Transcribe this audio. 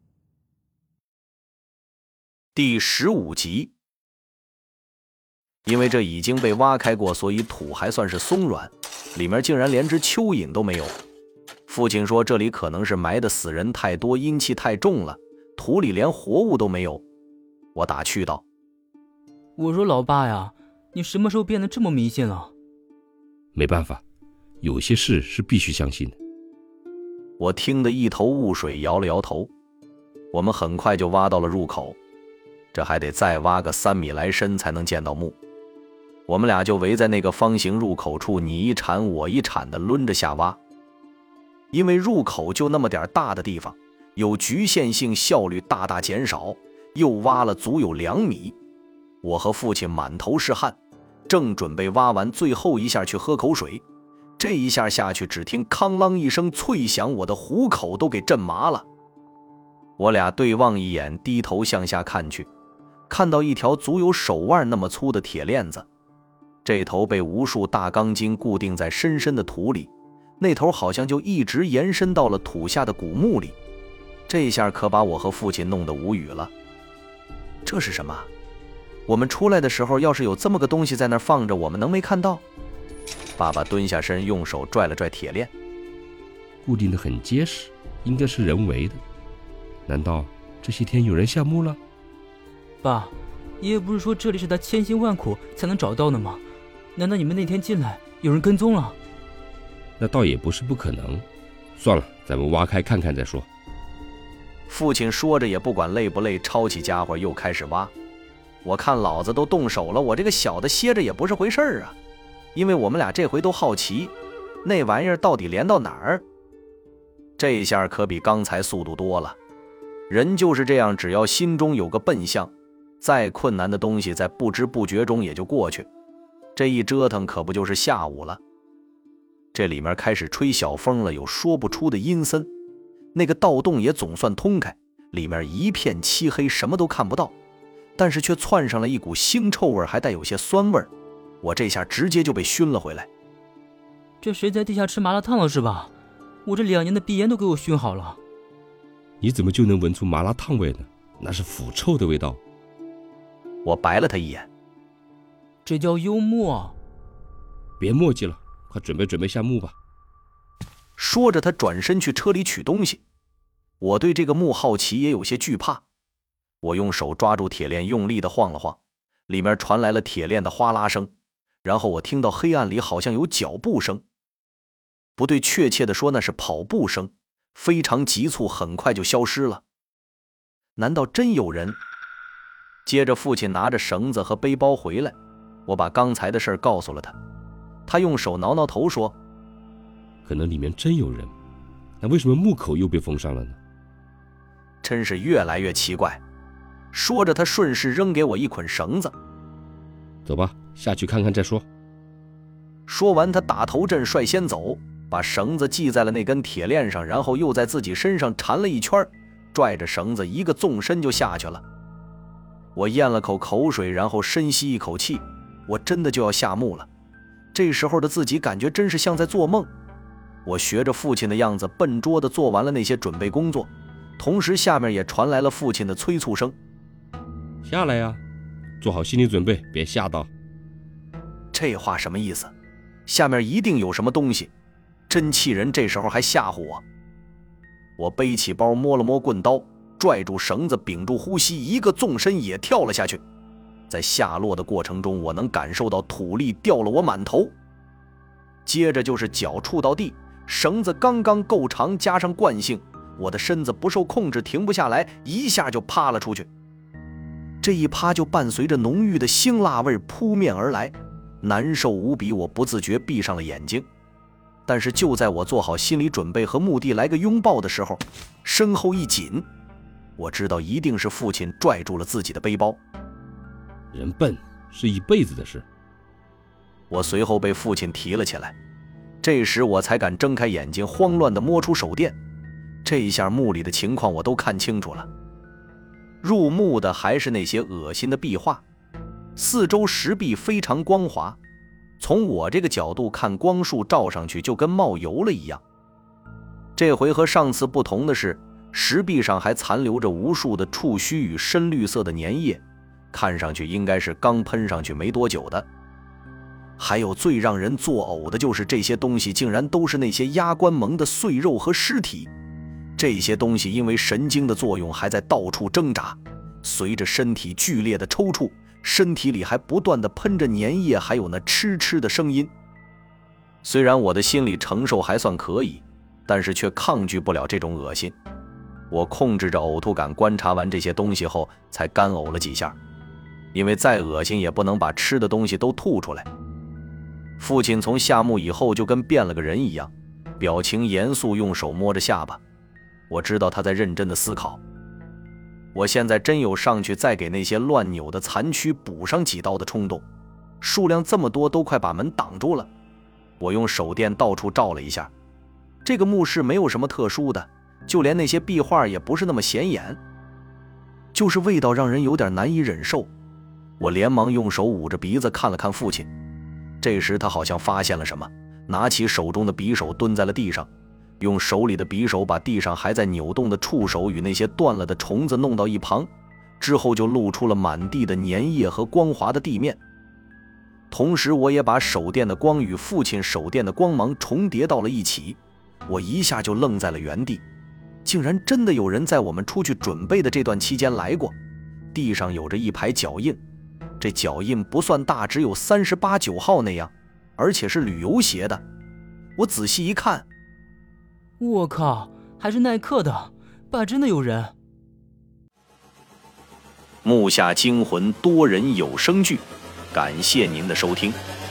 第十五集。因为这已经被挖开过，所以土还算是松软，里面竟然连只蚯蚓都没有。父亲说这里可能是埋的死人太多，阴气太重了，土里连活物都没有。我打趣道：“我说老爸呀，你什么时候变得这么迷信了？”没办法，有些事是必须相信的。我听得一头雾水，摇了摇头。我们很快就挖到了入口，这还得再挖个三米来深才能见到墓。我们俩就围在那个方形入口处，你一铲我一铲的抡着下挖。因为入口就那么点大的地方，有局限性，效率大大减少。又挖了足有两米，我和父亲满头是汗，正准备挖完最后一下去喝口水，这一下下去，只听“哐啷”一声脆响，我的虎口都给震麻了。我俩对望一眼，低头向下看去，看到一条足有手腕那么粗的铁链子，这头被无数大钢筋固定在深深的土里，那头好像就一直延伸到了土下的古墓里。这下可把我和父亲弄得无语了。这是什么？我们出来的时候，要是有这么个东西在那儿放着，我们能没看到？爸爸蹲下身，用手拽了拽铁链，固定的很结实，应该是人为的。难道这些天有人下墓了？爸，爷爷不是说这里是他千辛万苦才能找到的吗？难道你们那天进来有人跟踪了？那倒也不是不可能。算了，咱们挖开看看再说。父亲说着也不管累不累，抄起家伙又开始挖。我看老子都动手了，我这个小的歇着也不是回事儿啊。因为我们俩这回都好奇，那玩意儿到底连到哪儿？这下可比刚才速度多了。人就是这样，只要心中有个奔向，再困难的东西在不知不觉中也就过去。这一折腾可不就是下午了？这里面开始吹小风了，有说不出的阴森。那个盗洞也总算通开，里面一片漆黑，什么都看不到，但是却窜上了一股腥臭味，还带有些酸味我这下直接就被熏了回来。这谁在地下吃麻辣烫了是吧？我这两年的鼻炎都给我熏好了。你怎么就能闻出麻辣烫味呢？那是腐臭的味道。我白了他一眼。这叫幽默。别墨迹了，快准备准备下墓吧。说着，他转身去车里取东西。我对这个木好奇，也有些惧怕。我用手抓住铁链，用力的晃了晃，里面传来了铁链的哗啦声。然后我听到黑暗里好像有脚步声，不对，确切的说那是跑步声，非常急促，很快就消失了。难道真有人？接着，父亲拿着绳子和背包回来，我把刚才的事告诉了他。他用手挠挠头说。可能里面真有人，那为什么墓口又被封上了呢？真是越来越奇怪。说着，他顺势扔给我一捆绳子。走吧，下去看看再说。说完，他打头阵，率先走，把绳子系在了那根铁链上，然后又在自己身上缠了一圈，拽着绳子一个纵身就下去了。我咽了口口水，然后深吸一口气。我真的就要下墓了。这时候的自己感觉真是像在做梦。我学着父亲的样子，笨拙地做完了那些准备工作，同时下面也传来了父亲的催促声：“下来呀，做好心理准备，别吓到。”这话什么意思？下面一定有什么东西，真气人！这时候还吓唬我。我背起包，摸了摸棍刀，拽住绳子，屏住呼吸，一个纵身也跳了下去。在下落的过程中，我能感受到土力掉了我满头，接着就是脚触到地。绳子刚刚够长，加上惯性，我的身子不受控制，停不下来，一下就趴了出去。这一趴就伴随着浓郁的辛辣味扑面而来，难受无比。我不自觉闭上了眼睛。但是就在我做好心理准备和目的来个拥抱的时候，身后一紧，我知道一定是父亲拽住了自己的背包。人笨是一辈子的事。我随后被父亲提了起来。这时我才敢睁开眼睛，慌乱地摸出手电。这一下墓里的情况我都看清楚了。入目的还是那些恶心的壁画，四周石壁非常光滑，从我这个角度看，光束照上去就跟冒油了一样。这回和上次不同的是，石壁上还残留着无数的触须与深绿色的粘液，看上去应该是刚喷上去没多久的。还有最让人作呕的就是这些东西竟然都是那些压关盟的碎肉和尸体。这些东西因为神经的作用还在到处挣扎，随着身体剧烈的抽搐，身体里还不断的喷着粘液，还有那嗤嗤的声音。虽然我的心理承受还算可以。但是却抗拒不了这种恶心，我控制着呕吐感，观察完这些东西后，才干呕了几下，因为再恶心也不能把吃的东西都吐出来。父亲从下墓以后就跟变了个人一样，表情严肃，用手摸着下巴，我知道他在认真的思考。我现在真有上去再给那些乱扭的残躯补上几刀的冲动，数量这么多，都快把门挡住了。我用手电到处照了一下。这个墓室没有什么特殊的，就连那些壁画也不是那么显眼，就是味道让人有点难以忍受。我连忙用手捂着鼻子看了看父亲，这时他好像发现了什么，拿起手中的匕首蹲在了地上，用手里的匕首把地上还在扭动的触手与那些断了的虫子弄到一旁，之后就露出了满地的粘液和光滑的地面。同时，我也把手电的光与父亲手电的光芒重叠到了一起。我一下就愣在了原地，竟然真的有人在我们出去准备的这段期间来过。地上有着一排脚印，这脚印不算大，只有三十八九号那样，而且是旅游鞋的。我仔细一看，我靠，还是耐克的，爸真的有人！木下惊魂多人有声剧，感谢您的收听，